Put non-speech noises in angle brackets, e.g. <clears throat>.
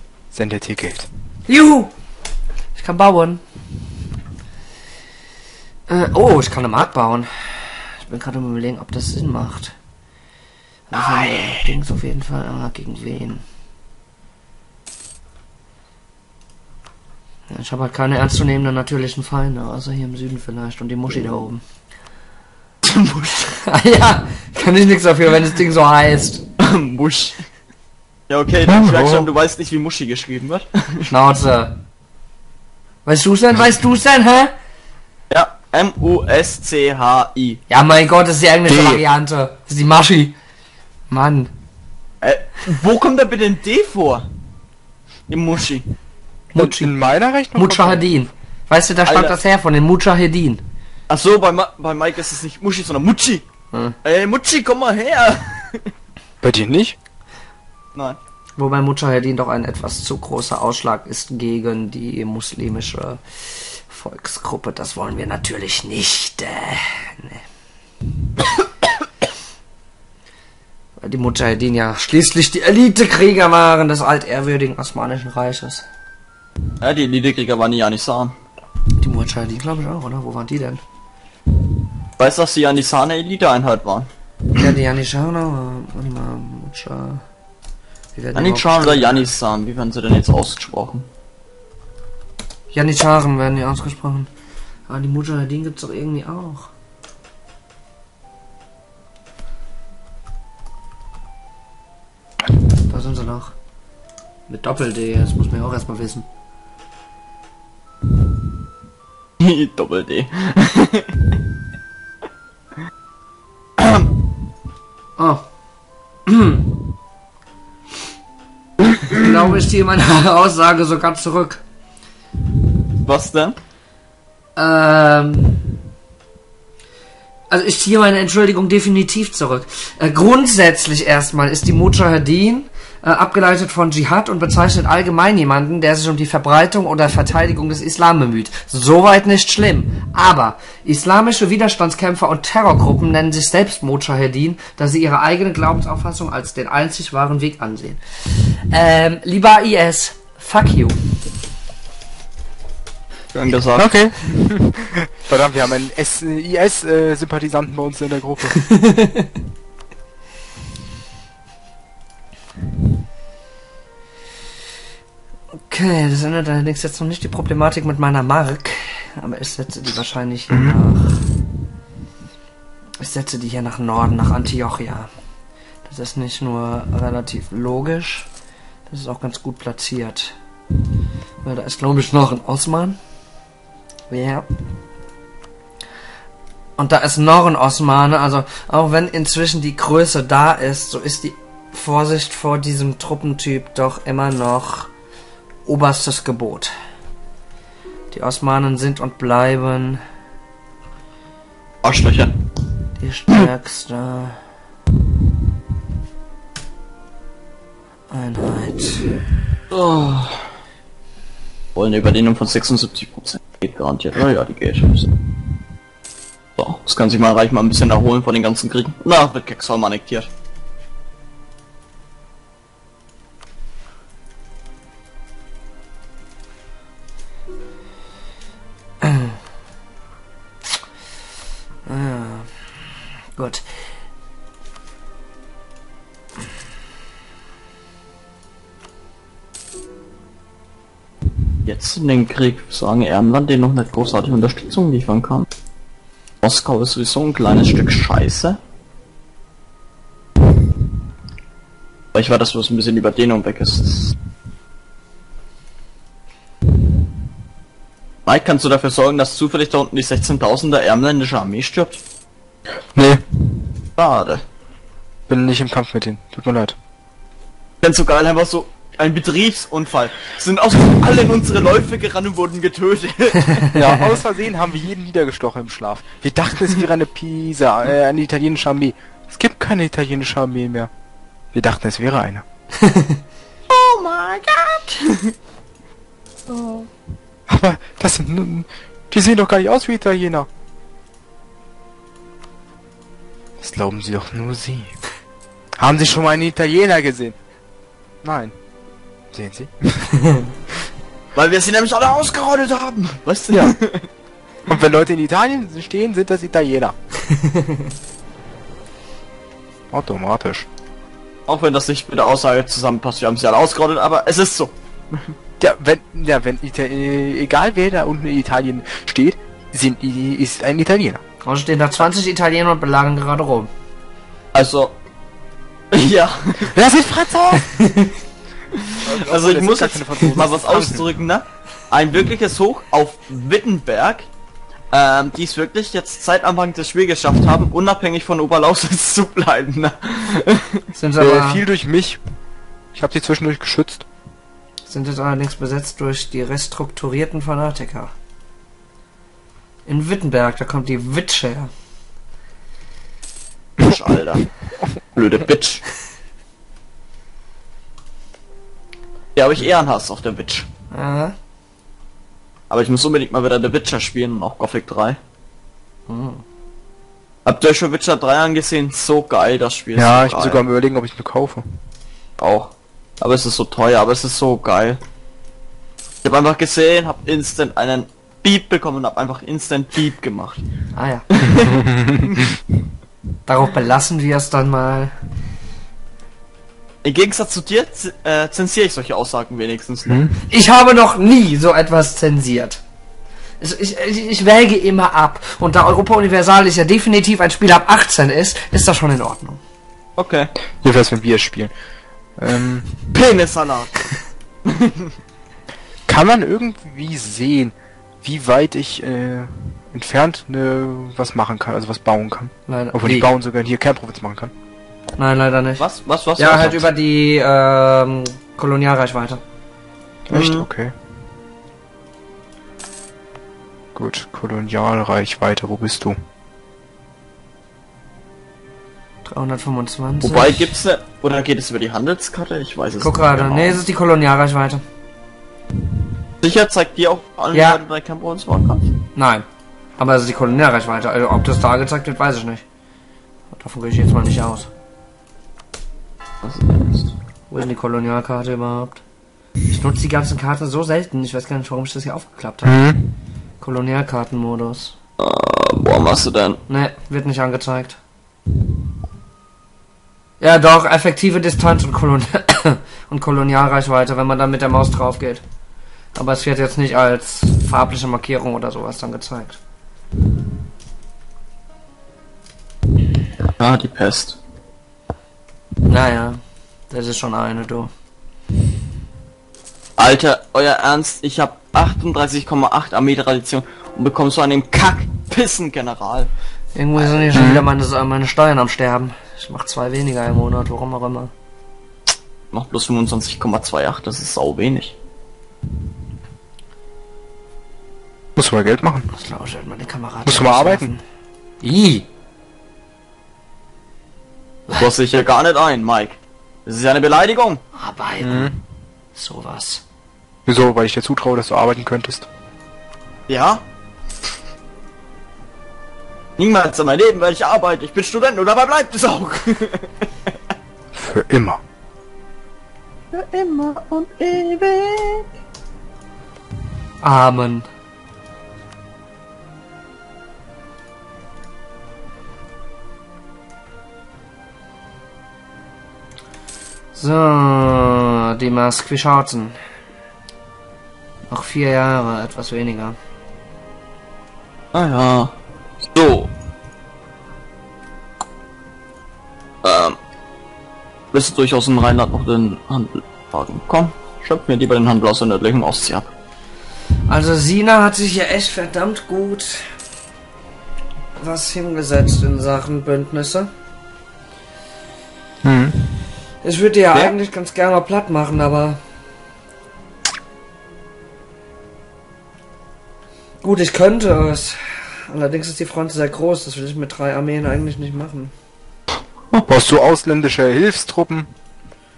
sendet hier Geld. Juhu! Ich kann bauen. Äh, oh, ich kann eine Mark bauen. Ich bin gerade überlegen, ob das Sinn macht. Nein. Dings auf jeden Fall. Ah, gegen wen? Ja, ich habe halt keine ernstzunehmenden natürlichen Feinde, außer hier im Süden vielleicht und die Muschi da oben. ah <laughs> ja, kann ich nichts dafür, wenn das Ding so heißt. <laughs> Musch. Ja, okay, du merkst schon, du weißt nicht, wie Muschi geschrieben wird. <laughs> Schnauze. Weißt du's denn? Weißt du's denn, hä? Ja, M-U-S-C-H-I. Ja, mein Gott, das ist die englische D. Variante. Das ist die Maschi. Mann. Äh, wo kommt da bitte ein D vor? Im Muschi. Mutschi. In meiner Rechnung. Mujahedin. Weißt du, da stammt das her, von den Mujahedin. Ach so, bei, Ma bei Mike ist es nicht Muschi, sondern Mutschi. Hm. Ey, Mutschi, komm mal her. <laughs> Bei dir nicht? Nein. Wobei Mujahedin doch ein etwas zu großer Ausschlag ist gegen die muslimische Volksgruppe. Das wollen wir natürlich nicht. Äh, nee. <coughs> Weil die Mujahedin ja schließlich die Elitekrieger waren des altehrwürdigen Osmanischen Reiches. Ja, die Elitekrieger waren die Janissan. Die Mujahedin glaube ich auch, oder? Wo waren die denn? Weißt du, dass die Janissaner Eliteeinheit waren? Ja, die Janischaner, warte mal, Überhaupt oder? Janissan, wie werden sie denn jetzt ausgesprochen? Janitscharen werden die ausgesprochen. Aber die Mujahedin gibt's doch irgendwie auch. Da sind sie noch. Mit Doppel-D, das muss man ja auch erstmal wissen. <laughs> Doppel D. Oh. <clears throat> ich glaube, ich ziehe meine <laughs> Aussage sogar zurück. Was denn? Ähm. Also ich ziehe meine Entschuldigung definitiv zurück. Äh, grundsätzlich erstmal ist die Mujahedin äh, abgeleitet von Dschihad und bezeichnet allgemein jemanden, der sich um die Verbreitung oder Verteidigung des Islam bemüht. Soweit nicht schlimm. Aber islamische Widerstandskämpfer und Terrorgruppen nennen sich selbst Mujahedin, da sie ihre eigene Glaubensauffassung als den einzig wahren Weg ansehen. Ähm, lieber IS, fuck you. Schön gesagt. Okay. <laughs> Verdammt, wir haben einen IS-Sympathisanten bei uns in der Gruppe. <laughs> Okay, das ändert allerdings jetzt noch nicht die Problematik mit meiner Mark. Aber ich setze die wahrscheinlich hier nach. Ich setze die hier nach Norden, nach Antiochia. Das ist nicht nur relativ logisch, das ist auch ganz gut platziert. Weil da ist, glaube ich, noch ein Osman. Ja. Und da ist noch ein Osmane, also auch wenn inzwischen die Größe da ist, so ist die Vorsicht vor diesem Truppentyp doch immer noch oberstes Gebot. Die Osmanen sind und bleiben Arschlöcher. die stärkste Einheit. Oh. Wollen eine Überdehnung von 76%. Geht garantiert. Ja, ja, die geht. So, das kann sich mal reich mal ein bisschen erholen von den ganzen Kriegen. Na, wird Kexholm annektiert. Gut. Jetzt in den Krieg sagen Ermland, den noch nicht großartige Unterstützung liefern kann. Moskau ist sowieso ein kleines Stück Scheiße. Aber ich war das, was ein bisschen Überdehnung weg ist. Mike, kannst du dafür sorgen, dass zufällig da unten die 16.000er ärmländische Armee stirbt? Nee, Schade. bin nicht im Kampf mit denen. Tut mir leid. Denn so geil einfach so ein Betriebsunfall. Sind aus alle in unsere Läufe gerannt und wurden getötet. <laughs> Ja, aus Versehen haben wir jeden niedergestochen im Schlaf. Wir dachten, es wäre eine Pisa, äh, eine italienische Armee. Es gibt keine italienische Armee mehr. Wir dachten, es wäre eine. <laughs> oh mein Gott! <laughs> Aber das sind, nun- die sehen doch gar nicht aus wie Italiener. Das glauben sie doch nur sie. Haben sie schon mal einen Italiener gesehen? Nein. Sehen Sie? <laughs> Weil wir sie nämlich alle ausgerottet haben. Weißt du? Ja. Und wenn Leute in Italien stehen, sind das Italiener. <laughs> Automatisch. Auch wenn das nicht mit der Aussage zusammenpasst, wir haben sie alle ausgerottet, aber es ist so. Ja, wenn, ja, wenn, Ita äh, egal wer da unten in Italien steht, sind, ist ein Italiener. Und stehen da 20 Italiener und belagern gerade Rom. Also. <laughs> Ja. <laughs> Das sind Franzosen! Also ich muss jetzt mal was ausdrücken, ne? Ein wirkliches Hoch auf Wittenberg, ähm, die es wirklich jetzt seit Anfang des Spiels geschafft haben, unabhängig von Oberlausitz zu bleiben, ne? <laughs> Sind Äh, aber, viel durch mich. Ich habe sie zwischendurch geschützt. sind jetzt allerdings besetzt durch die restrukturierten Fanatiker. In Wittenberg, da kommt die Witch her. Bitch, Alter. Blöde Bitch. Ja, habe ich Ehrenhass auf der Witch. Aha. Aber ich muss unbedingt mal wieder The Witcher spielen und auch Gothic 3. Hm. Habt ihr euch schon Witcher 3 angesehen? So geil, das Spiel. Ja, so ich bin geil. sogar am überlegen, ob ich mir kaufe. auch. Aber es ist so teuer, aber es ist so geil. Ich habe einfach gesehen, hab instant einen Beep bekommen und hab einfach instant Beep gemacht. Ah ja. <laughs> Darauf belassen wir es dann mal. Im Gegensatz zu dir äh, zensiere ich solche Aussagen wenigstens. Hm? Ich habe noch nie so etwas zensiert. Ich, ich, ich wäge immer ab. Und da Europa Universalis ja definitiv ein Spiel ab 18 ist, ist das schon in Ordnung. Okay. Jedenfalls, wenn wir es spielen. Ähm, Penissalat. <laughs> kann man irgendwie sehen, wie weit ich äh, entfernt ne, was machen kann, also was bauen kann. Leider. Obwohl Wie? ich bauen sogar hier Kernprovinz machen kann. Nein, leider nicht. Was? Was? Was? Ja, was, halt was? über die ähm, Kolonialreichweite. Echt? Mhm. Okay. Gut, Kolonialreichweite, wo bist du? 325. Wobei gibt's ne oder geht es über die Handelskarte? Ich weiß es Guck nicht. gerade. genau. Nee, es ist die Kolonialreichweite. Sicher zeigt dir auch an, Ja. drei bauen kannst. Nein. Aber es ist die Kolonialreichweite. Also, ob das da gezeigt wird, weiß ich nicht. Davon gehe ich jetzt mal nicht aus. Was ist? Wo ist denn die Kolonialkarte überhaupt? Ich nutze die ganzen Karten so selten. Ich weiß gar nicht, warum ich das hier aufgeklappt habe. Hm? Kolonialkartenmodus. Äh, wo machst du denn? Ne, wird nicht angezeigt. Ja, doch, effektive Distanz und, Kolon <coughs> und Kolonialreichweite, wenn man dann mit der Maus drauf geht. Aber es wird jetzt nicht als farbliche Markierung oder sowas dann gezeigt. Ah, die Pest. Naja, das ist schon eine, du. Alter, euer Ernst, ich hab 38,8 Armee-Tradition und bekomme so einen Kack-Pissen-General. Irgendwo sind hier schon wieder meine, meine Steuern am Sterben. Ich mach zwei weniger im Monat, warum auch immer. Noch plus 25,28, das ist sau wenig. Musst du mal Geld machen. Das glaube ich, halt meine Kameraden. Musst du mal arbeiten? I. Das lasse ich ja gar nicht ein, Mike. Das ist ja eine Beleidigung. Arbeiten. Sowas. Wieso? Weil ich dir zutraue, dass du arbeiten könntest. Ja? Niemals in meinem Leben werde ich arbeiten. Ich bin Student und dabei bleibt es auch. <laughs> Für immer. Für immer und ewig. Amen. So, die Masquishausen. Noch vier Jahre, etwas weniger. Ah ja. So. Ähm. Willst du durchaus im Rheinland noch den Handel fragen? Komm, schöpf mir lieber den Handel aus der nördlichen Ostsee ab. Also Sina hat sich ja echt verdammt gut was hingesetzt in Sachen Bündnisse. Hm. Ich würde ja Wer? eigentlich ganz gerne mal platt machen, aber... Gut, ich könnte es. Allerdings ist die Front sehr groß, das will ich mit drei Armeen eigentlich nicht machen. Brauchst du ausländische Hilfstruppen?